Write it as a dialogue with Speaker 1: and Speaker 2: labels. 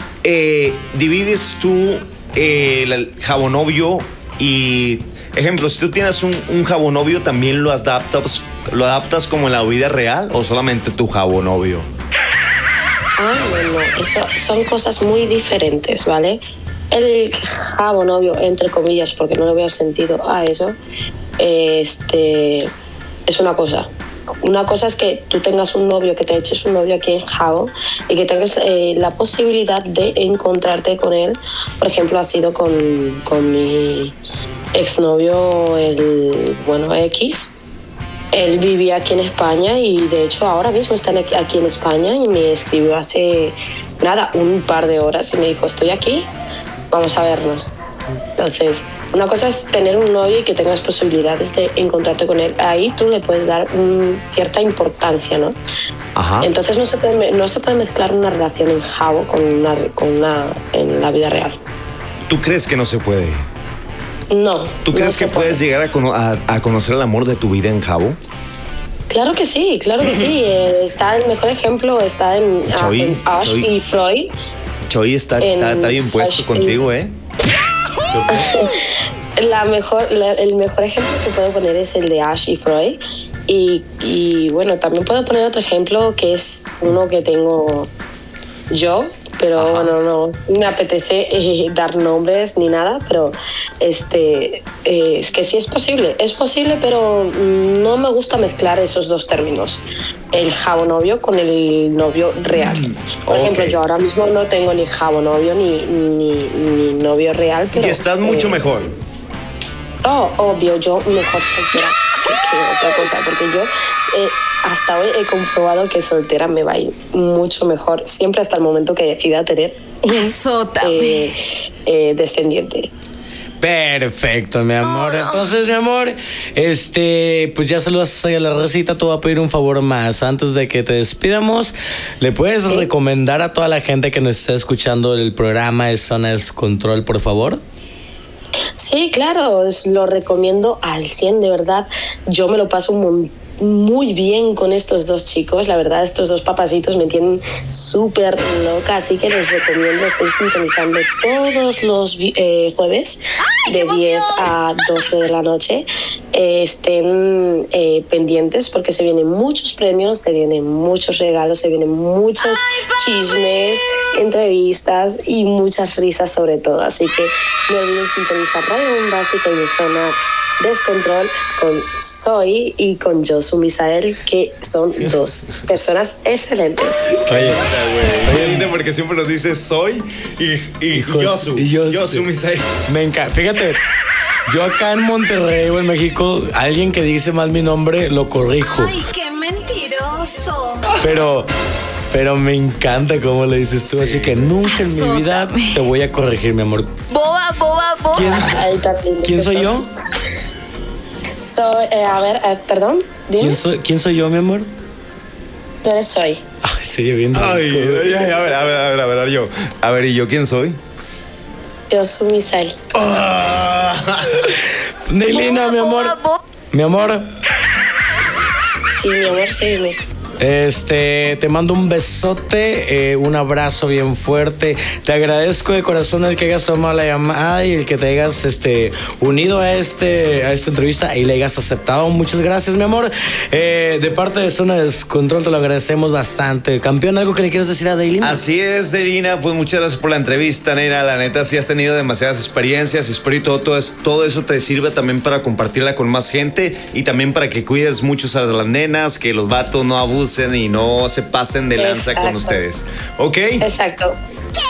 Speaker 1: eh, ¿divides tú eh, el jabonovio y, ejemplo, si tú tienes un, un jabonovio, ¿también lo adaptas, lo adaptas como en la vida real o solamente tu jabonovio?
Speaker 2: Ah, no, no, eso son cosas muy diferentes, ¿vale? El jabón, novio, entre comillas, porque no le veo sentido a eso, este, es una cosa. Una cosa es que tú tengas un novio, que te eches un novio aquí en Jabo y que tengas eh, la posibilidad de encontrarte con él. Por ejemplo, ha sido con, con mi exnovio, el, bueno, X, él vivía aquí en España y de hecho ahora mismo está aquí, aquí en España y me escribió hace nada, un par de horas y me dijo, estoy aquí, vamos a vernos. Entonces, una cosa es tener un novio y que tengas posibilidades de encontrarte con él. Ahí tú le puedes dar mm, cierta importancia, ¿no?
Speaker 1: Ajá.
Speaker 2: Entonces no se, puede, me- no se puede mezclar una relación en jabo con una, con una en la vida real.
Speaker 1: ¿Tú crees que no se puede?
Speaker 2: No.
Speaker 1: ¿Tú
Speaker 2: no
Speaker 1: crees
Speaker 2: se
Speaker 1: que puedes
Speaker 2: puede.
Speaker 1: llegar a, cono- a- a conocer el amor de tu vida en jabo?
Speaker 2: Claro que sí, claro que sí. Eh, Está el mejor ejemplo, está en, ah,
Speaker 1: Choy,
Speaker 2: en Ash
Speaker 1: Choy.
Speaker 2: y Freud.
Speaker 1: Choy está,
Speaker 2: En-
Speaker 1: está, está bien puesto
Speaker 2: Ay,
Speaker 1: contigo, ¿eh?
Speaker 2: La mejor, la- el mejor ejemplo que puedo poner es el de Ash y Freud. Y, y, bueno, también puedo poner otro ejemplo que es uno que tengo yo, pero bueno, no me apetece eh, dar nombres ni nada, pero este eh, es que sí es posible, es posible, pero mm, no me gusta mezclar esos dos términos, el jabo novio con el novio real. Por ejemplo,
Speaker 1: Mm, ok.
Speaker 2: yo ahora mismo no tengo ni jabo novio ni, ni, ni novio real, pero
Speaker 1: Y estás mucho
Speaker 2: eh,
Speaker 1: mejor.
Speaker 2: Oh, obvio, yo mejor soltera que, que otra cosa, porque yo eh, hasta hoy he comprobado que soltera me va a ir mucho mejor, siempre hasta el momento que decida tener un
Speaker 3: Azótame.
Speaker 2: eh, eh, descendiente.
Speaker 4: Perfecto, mi amor. Entonces, mi amor, este, pues ya saludas a la recita. Te voy a pedir un favor más. Antes de que te despidamos, ¿le puedes recomendar a toda la gente que nos está escuchando el programa de Zona Descontrol, por favor?
Speaker 2: Sí, claro, os lo recomiendo al 100, de verdad. Yo me lo paso mon- muy bien con estos dos chicos, la verdad, estos dos papacitos me tienen súper loca, así que les recomiendo, estoy sintonizando todos los vi- eh, jueves de 10 a 12 de la noche. Eh, estén eh, pendientes porque se vienen muchos premios, se vienen muchos regalos, se vienen muchos chismes, entrevistas y muchas risas sobre todo. Así que no olviden sintonizar Radio Bombástico y mi zona descontrol con Soy y con Josu Misael, que son dos personas excelentes.
Speaker 1: Oye, Oye, porque siempre nos dice soy y, y Yosu.
Speaker 4: y Yosu.
Speaker 1: Yosu Misael.
Speaker 4: Me encanta. Fíjate, yo acá en Monterrey o en México, alguien que dice mal mi nombre, lo corrijo.
Speaker 3: Ay, qué mentiroso.
Speaker 4: Pero, pero me encanta cómo le dices tú. Así que nunca en mi vida te voy a corregir, mi amor.
Speaker 3: Boba, boba, boba.
Speaker 2: Ay, tan lindos
Speaker 4: ¿Quién
Speaker 2: que
Speaker 4: soy
Speaker 2: son.
Speaker 4: yo?
Speaker 2: Soy, eh, a ver, eh, perdón, dime,
Speaker 4: ¿Quién soy, quién soy yo, mi amor?
Speaker 2: ¿tú eres Soy?
Speaker 4: Ay, sigue viendo.
Speaker 1: Ay, ay, ay, a ver, a ver, a ver, a ver, a ver, yo. A ver, ¿y yo quién soy?
Speaker 2: Josu Misael.
Speaker 4: Neilina, mi amor. Mi amor,
Speaker 2: Sí, mi amor, sí, mi-
Speaker 4: este, te mando un besote, eh, un abrazo bien fuerte. Te agradezco de corazón el que hayas tomado la llamada y el que te hayas este, unido a, este, a esta entrevista y la hayas aceptado. Muchas gracias, mi amor. Eh, de parte de Zona Descontrol te lo agradecemos bastante. Campeón, ¿algo que le quieras decir a Dailina?
Speaker 1: Así es, Delina. Pues muchas gracias por la entrevista, Nena. La neta, sí has tenido demasiadas experiencias. Espero y todo, todo, es- todo eso te sirva también para compartirla con más gente y también para que cuides mucho a las nenas, que los vatos no abusen y no se pasen de lanza con
Speaker 2: Exacto.
Speaker 1: ustedes. ¿Ok?
Speaker 2: exacto. Sí,